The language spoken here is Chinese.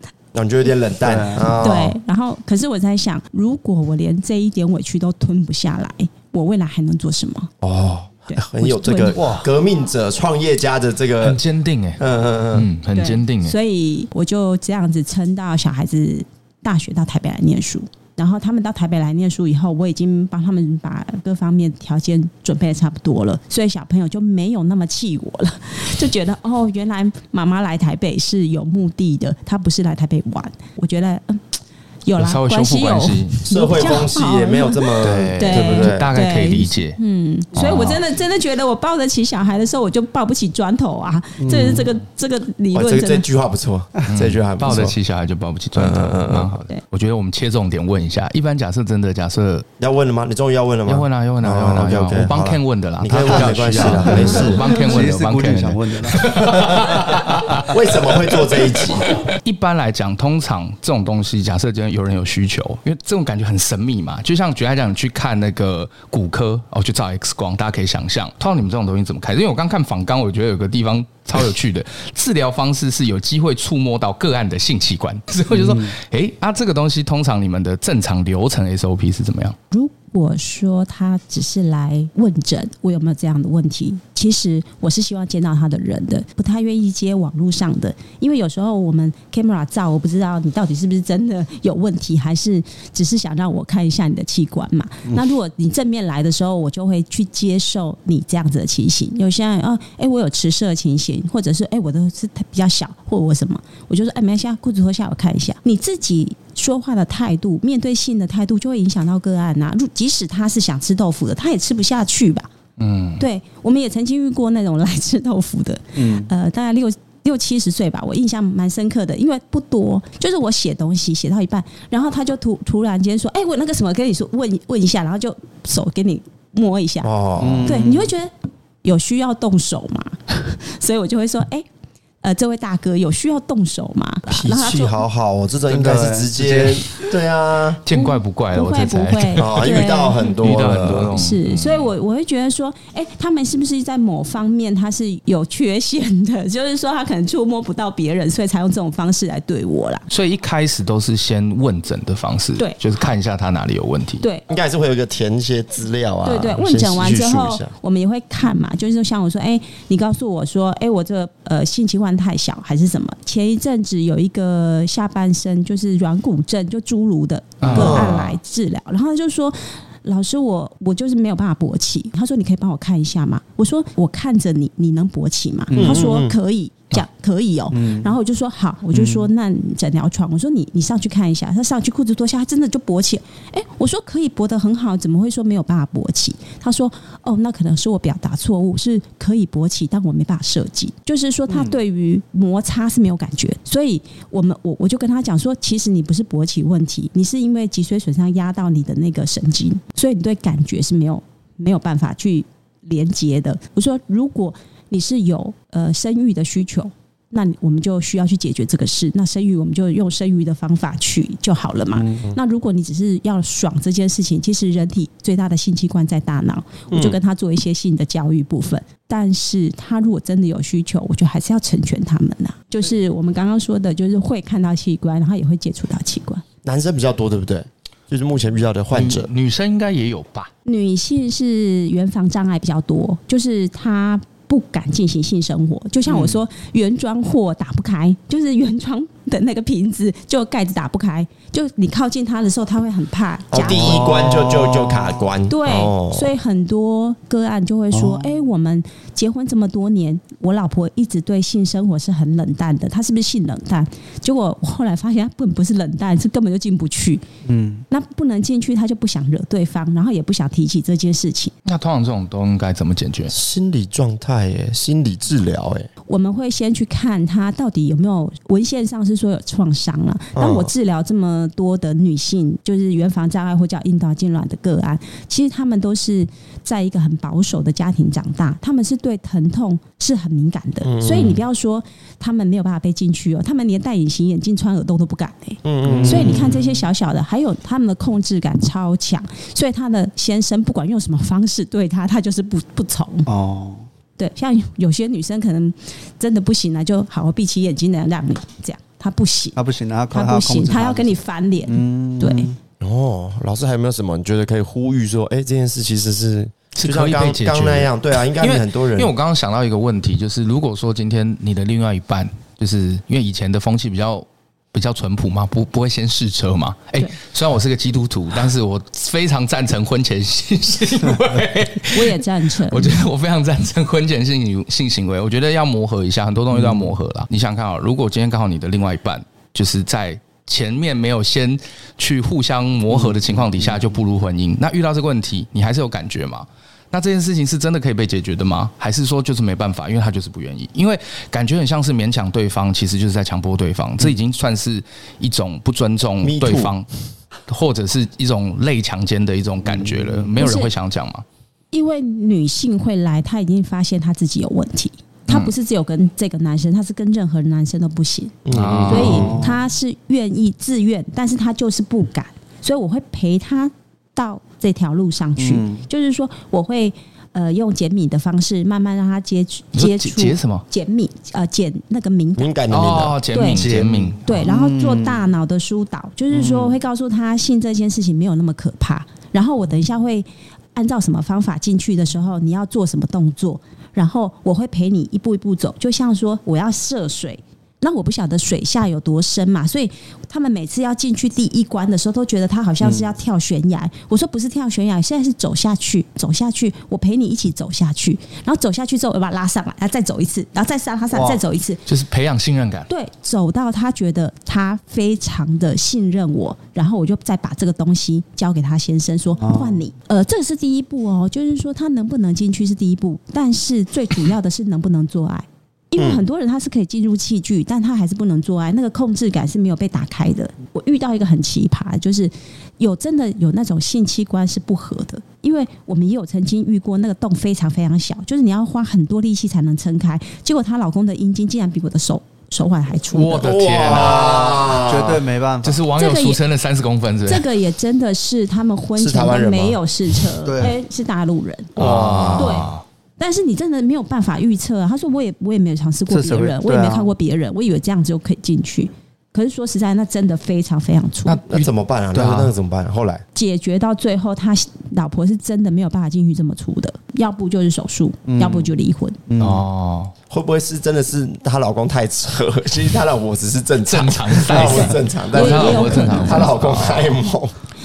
那你就有点冷淡对啊。对，然后可是我在想，如果我连这一点委屈都吞不下来，我未来还能做什么？哦，对，很有这个我哇，革命者、创业家的这个很，坚定、欸，哎，嗯嗯嗯，嗯，很坚定、对欸，所以我就这样子撑到小孩子大学到台北来念书。然后他们到台北来念书以后，我已经帮他们把各方面条件准备的差不多了，所以小朋友就没有那么气我了，就觉得哦，原来妈妈来台北是有目的的，她不是来台北玩。我觉得嗯，有有啦，稍微修复关系有社会风气也没有这么对对对不就对？大概可以理解。嗯，所以哦我真的真的觉得，我抱得起小孩的时候，我就抱不起砖头啊！这是这个这个理哇，嗯论哦这个真这的句话不错，这句话不嗯抱得啊错。起小孩就抱不起砖头，嗯嗯嗯嗯蛮好的对。我觉得我们切重点问一下，一般假设真的假设要问了吗？你终于要问了吗？哦要问啊要问啊要问啊，要问啊我帮 Ken 问的啦，你可以他问比较没关系需要啦，没事我。 帮 Ken 问其的，实我是帮姑 Ken 娘问的想问 的啦。为什么会做这一 集？一般来讲，通常这种东西，假设今天有人有需求，因为这种感觉很神秘嘛，就像举例来讲，你去看那个骨科哦，去照 X 光，大家可以想象，通常你们这种东西怎么开？因为我刚看访纲，我觉得有个地方超有趣的，治疗方式是有机会触摸到个案的性器官， 所以我就说，嗯诶，啊，这个东西通常你们的正常流程 SOP 是怎么样？如果说他只是来问诊，我有没有这样的问题？其实我是希望见到他的人的，不太愿意接网络上的，因为有时候我们 camera 照，我不知道你到底是不是真的有问题，还是只是想让我看一下你的器官嘛。嗯那如果你正面来的时候，我就会去接受你这样子的情形。有些人哦，哎、我有迟射的情形，或者是哎、我的是比较小，或我什么，我就说哎、没关系啊，裤子脱下来我看一下。你自己说话的态度，面对性的态度，就会影响到个案呐、啊如即使他是想吃豆腐的，他也吃不下去吧？嗯，对，我们也曾经遇过那种来 吃豆腐的，嗯，呃，大概六。六七十岁吧，我印象蛮深刻的，因为不多，就是我写东西写到一半，然后他就突突然间说：“哎、我那个什么跟你说问问一下，然后就手给你摸一下，哦，嗯对，你会觉得有需要动手吗？ 所以我就会说，哎、呃，这位大哥有需要动手吗？脾然后他气说好好哦，这种应该是直接对啊，见怪不怪了，不我这会不才 会，哦，对遇到很多了啊遇到很 多嗯那种是，所以我我会觉得说，哎、他们是不是在某方面他是有缺陷的？ 就是说他可能触摸不到别人，所以才用这种方式来对我啦。所以一开始都是先问诊的方式，对就是看一下他哪里有问题。对，应该还是会有一个填一些资料啊，对对，先问诊完之叙述一后下，我们也会看嘛，就是说像我说，哎、你告诉我说，哎、我这个呃性器官太小还是什么？前一阵子有一个下半身就是软骨症，就侏儒的个案啊来治疗，然后他就说。老师我，我就是没有办法勃起。他说：“你可以帮我看一下吗？”我说：“我看着你，你能勃起吗？”他说：“可以，讲可以哦。然后我就说：“好。”我就说：“那你诊疗床，我说你你上去看一下。”他上去裤子脱下，他真的就勃起了哎、我说可以勃得很好，怎么会说没有办法勃起？他说，哦，那可能是我表达错误，是可以勃起，但我没办法设计。就是说，他对于摩擦是没有感觉，所以我们我我就跟他讲说，其实你不是勃起问题，你是因为脊髓损伤压到你的那个神经，所以你对感觉是没有没有办法去连接的。我说，如果你是有呃生育的需求。那你我们就需要去解决这个事。那生育，我们就用生育的方法去就好了嘛。嗯那如果你只是要爽这件事情，其实人体最大的性器官在大脑，我就跟他做一些性的教育部分。但是他如果真的有需求，我觉得还是要成全他们呐、就是我们刚刚说的，就是会看到器官，然后也会接触到器官。男生比较多，对不对？就是目前遇到的患者，女女生应该也有吧？女性是原房障碍比较多，就是她不敢进行性生活。就像我说，原装货打不开，就是原装的那个瓶子，就盖子打不开，就你靠近它的时候，她会很怕哦夹，第一关就就就卡关，对，哦所以很多个案就会说：“哎、我们结婚这么多年，我老婆一直对性生活是很冷淡的，她是不是性冷淡？”结果我后来发现，她根本不是冷淡，是根本就进不去。嗯，那不能进去，她就不想惹对方，然后也不想提起这件事情。那通常这种都应该怎么解决？心理状态耶，心理治疗耶，我们会先去看她到底有没有文献上是说有创伤了。当我治疗这么多的女性，就是原房障碍或叫阴道痉挛的个案，其实她们都是在一个很保守的家庭长大，她们是对疼痛是很敏感的，所以你不要说她们没有办法被进去哦，她们连戴隐形眼镜、穿耳洞都不敢哎、嗯所以你看这些小小的，还有他们的控制感超强，所以她的先生不管用什么方式对她，她就是不不从。哦，对，像有些女生可能真的不行了，就好，我闭起眼睛来让你这样，她不行，他不行啊，她他不行，她要跟你你翻脸。嗯对，哦，老师还有没有什么你觉得可以呼吁说，哎、这件事其实是是就像可以被刚解决刚那样，对啊，应该因为很多人因为我刚刚想到一个问题，就是如果说今天你的另外一半，就是因为以前的风气比较比较淳朴嘛，不不会先试车嘛。哎、对虽然我是个基督徒，但是我非常赞成婚前性 行为。我也赞成。 我觉得我非常赞成婚前性行性行为，嗯我哦觉得要磨合一下，很多东西都要磨合啦。你想想看啊，如果今天刚好你的另外一半就是在前面没有先去互相磨合的情况底下就步入婚嗯姻，那遇到这个问题，你还是有感觉吗？那这件事情是真的可以被解决的吗？还是说就是没办法，因为他就是不愿意？因为感觉很像是勉强对方，其实就是在强迫对方，这已经算是一种不尊重嗯 Me 对 too 方，或者是一种类强奸的一种感觉了。嗯没有人会想讲嘛？因为女性会来，她已经发现她自己有问题。她不是只有跟这个男生，她是跟任何男生都不行，嗯啊所以她是愿意自愿，但是她就是不敢，所以我会陪她到这条路上去，嗯就是说我会呃用减敏的方式，慢慢让她接触你说接解触解什么？减敏呃减那个敏感。敏感的敏感，哦，减敏，对减敏，对，然后做大脑的疏导，就是说会告诉他性这件事情没有那么可怕。然后我等一下会按照什么方法进去的时候，你要做什么动作，然后我会陪你一步一步走。就像说我要涉水，那我不晓得水下有多深嘛，所以他们每次要进去第一关的时候，都觉得他好像是要跳悬崖。我说不是跳悬崖，现在是走下去，走下去，我陪你一起走下去。然后走下去之后，我把他拉上来，然后再走一次，然后再上他上，哇再走一次，就是培养信任感。对，走到他觉得他非常的信任我，然后我就再把这个东西交给他先生说换你。呃，这是第一步哦，就是说他能不能进去是第一步，但是最主要的是能不能做爱。因为很多人他是可以进入器具，但他还是不能做爱，那个控制感是没有被打开的。我遇到一个很奇葩，就是有真的有那种性器官是不合的，因为我们也有曾经遇过那个洞非常非常小，就是你要花很多力气才能撑开，结果她老公的阴茎竟然比我的手手腕还粗。我的天啊！哇绝对没办法这。是网友俗称的三十公分，是不这是？个也真的是他们婚是台前湾都人吗没有试车，对哎，是大陆人。哇对，但是你真的没有办法预测、啊。他说我也我也没有尝试过这是别人，会我也没对啊看过别人，我以为这样子就可以进去。可是说实在，那真的非常非常粗。那怎么办啊？对那啊那个怎么办？后来解决到最后，他老婆是真的没有办法进去这么粗的，要不就是手术，要不就离婚。哦，会不会是真的是她老公太扯？ 其实她老婆只是正常，正常她老婆正常，但也是也有可能她老公太猛，